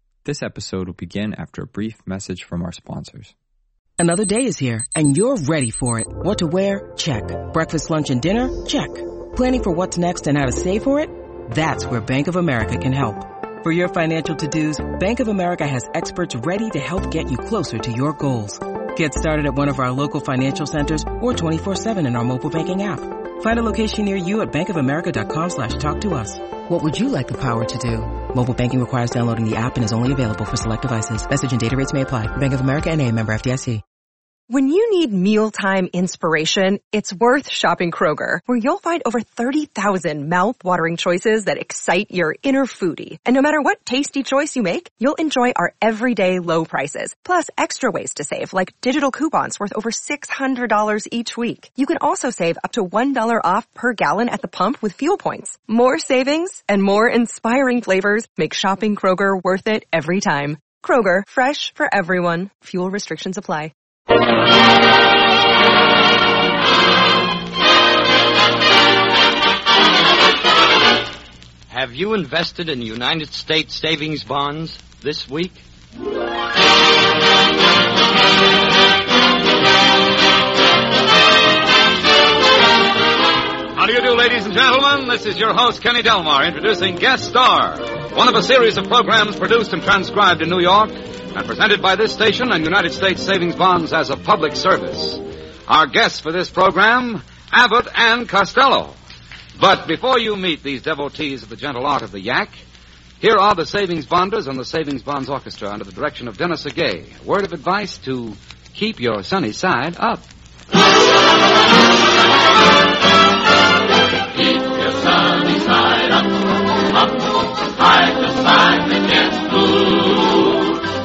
This episode will begin after a brief message from our sponsors. Another day is here and you're ready for it. What to wear? Check. Breakfast, lunch, and dinner? Check. Planning for what's next and how to save for it? That's where Bank of America can help. For your financial to-dos, Bank of America has experts ready to help get you closer to your goals. Get started at one of our local financial centers or 24-7 in our mobile banking app. Find a location near you at bankofamerica.com slash talk to us. What would you like the power to do? Mobile banking requires downloading the app and is only available for select devices. Message and data rates may apply. Bank of America and a member FDIC. When you need mealtime inspiration, it's worth shopping Kroger, where you'll find over 30,000 mouth-watering choices that excite your inner foodie. And no matter what tasty choice you make, you'll enjoy our everyday low prices, plus extra ways to save, like digital coupons worth over $600 each week. You can also save up to $1 off per gallon at the pump with fuel points. More savings and more inspiring flavors make shopping Kroger worth it every time. Kroger, fresh for everyone. Fuel restrictions apply. Have you invested in United States savings bonds this week? How do you do, ladies and gentlemen? This is your host, Kenny Delmar, introducing Guest Star, one of a series of programs produced and transcribed in New York and presented by this station and United States Savings Bonds as a public service. Our guests for this program, Abbott and Costello. But before you meet these devotees of the gentle art of the yak, here are the Savings Bonders and the Savings Bonds Orchestra under the direction of Dennis Agay. A word of advice to keep your sunny side up.